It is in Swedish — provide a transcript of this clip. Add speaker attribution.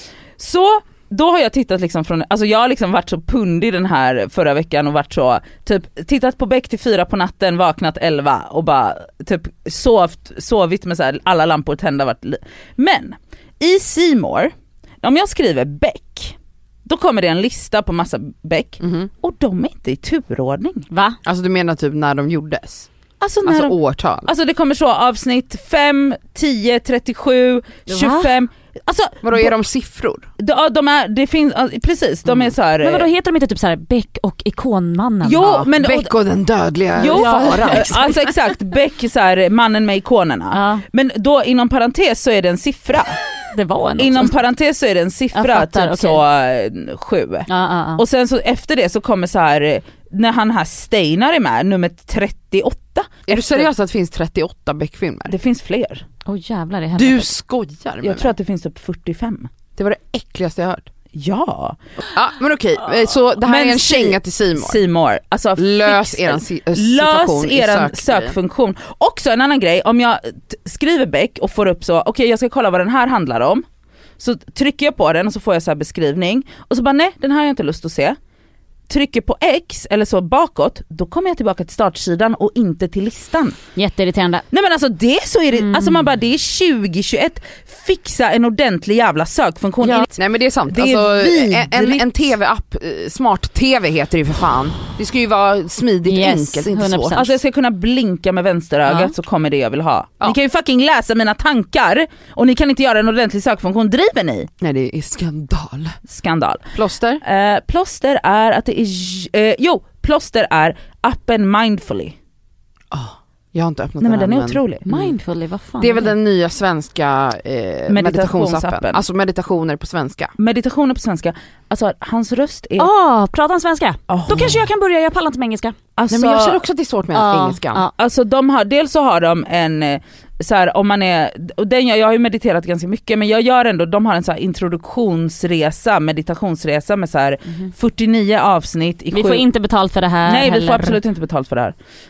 Speaker 1: Så då har jag tittat liksom från, alltså jag har liksom varit så pundig den här förra veckan och varit så, typ tittat på Beck till fyra på natten, vaknat elva och bara typ sovt, sovit med så här, alla lampor tända. Varit li- Men i C More, om jag skriver Beck, då kommer det en lista på massa Beck
Speaker 2: Mhm.
Speaker 1: och de är inte i turordning.
Speaker 3: Va?
Speaker 2: Alltså du menar typ när de gjordes?
Speaker 1: Alltså, när
Speaker 2: Alltså
Speaker 1: de,
Speaker 2: årtal?
Speaker 1: alltså det kommer så avsnitt 5, 10, 37, 25, alltså
Speaker 2: Vadå är de siffror?
Speaker 1: de, de är, det finns, alltså, precis de är så här.
Speaker 3: Men vadå heter de inte typ såhär Beck och Ikonmannen?
Speaker 1: Jo
Speaker 2: Ja,
Speaker 1: men
Speaker 2: Beck och den dödliga
Speaker 1: Jo,
Speaker 2: faran.
Speaker 1: alltså exakt, Beck så här, mannen med ikonerna.
Speaker 3: Ja,
Speaker 1: Men då inom parentes så är det en siffra.
Speaker 3: det var en
Speaker 1: Inom
Speaker 3: också.
Speaker 1: parentes så är det en siffra,
Speaker 3: Jag fattar,
Speaker 1: typ så eh, sju.
Speaker 3: Ja, ja, ja.
Speaker 1: Och sen så efter det så kommer så här eh, när han här Steinar är med, nummer 38.
Speaker 2: Är du
Speaker 1: Efter-
Speaker 2: seriös att det finns 38 Beck-filmer?
Speaker 1: Det finns fler.
Speaker 3: Åh jävlar i helvete.
Speaker 2: Du skojar med
Speaker 1: Jag tror
Speaker 2: mig.
Speaker 1: att det finns typ 45.
Speaker 2: Det var det äckligaste jag hört.
Speaker 1: Ja,
Speaker 2: Ja men okej, eh, så det här
Speaker 1: Men
Speaker 2: är en
Speaker 1: si-
Speaker 2: känga till Simon.
Speaker 1: Seymour. Alltså
Speaker 2: Lös
Speaker 1: fix-
Speaker 2: er si- eh,
Speaker 1: Lös
Speaker 2: situation i
Speaker 1: er
Speaker 2: sökgrejen.
Speaker 1: sökfunktion. Också en annan grej, om jag t- skriver Beck och får upp så, okej jag ska kolla vad den här handlar om. Så trycker jag på den och så får jag så här beskrivning och så bara nej den här har jag inte lust att se. Trycker på X eller så bakåt, då kommer jag tillbaka till startsidan och inte till listan.
Speaker 3: Jätteirriterande.
Speaker 1: Nej men alltså det är så irriterande,
Speaker 3: Mm.
Speaker 1: alltså man bara det är 2021, fixa en ordentlig jävla sökfunktion.
Speaker 2: Ja.
Speaker 1: In-
Speaker 2: Nej men det är sant.
Speaker 1: Det är
Speaker 2: alltså, en, en,
Speaker 1: vidrigt.
Speaker 2: en tv-app, eh, smart-tv heter det ju för fan. Det ska ju vara smidigt,
Speaker 3: Yes,
Speaker 2: enkelt, inte svårt.
Speaker 3: 100%.
Speaker 1: Alltså jag ska kunna blinka med vänsterögat
Speaker 3: Ja.
Speaker 1: så kommer det jag vill ha.
Speaker 2: Ja.
Speaker 1: Ni kan ju fucking läsa mina tankar och ni kan inte göra en ordentlig sökfunktion, driver ni?
Speaker 2: Nej det är skandal.
Speaker 1: Skandal.
Speaker 2: Plåster?
Speaker 1: Eh, plåster är att det är, eh, jo plåster är appen mindfully.
Speaker 2: Jag har inte öppnat
Speaker 1: Nej men
Speaker 2: än,
Speaker 1: den är otrolig.
Speaker 3: Mindfully, vad fan.
Speaker 2: Det är väl den nya svenska eh, meditationsappen.
Speaker 1: Meditationsappen.
Speaker 2: Alltså meditationer på svenska.
Speaker 1: Meditationer på svenska, alltså hans röst är...
Speaker 3: Ah, pratar han svenska?
Speaker 1: Åh.
Speaker 3: Då kanske jag kan börja, jag pallar inte med engelska.
Speaker 1: alltså,
Speaker 2: Nej men jag känner också att det är svårt med
Speaker 3: Ja,
Speaker 2: engelskan.
Speaker 3: ja.
Speaker 1: Alltså de har, dels så har de en, eh, så här, om man är, och den jag, jag har ju mediterat ganska mycket men jag gör ändå, de har en så här introduktionsresa, meditationsresa med så här 49 avsnitt i
Speaker 3: Mhm. Vi
Speaker 1: sju-
Speaker 3: får inte betalt för det här
Speaker 1: Nej vi
Speaker 3: heller.
Speaker 1: får absolut inte betalt för det här.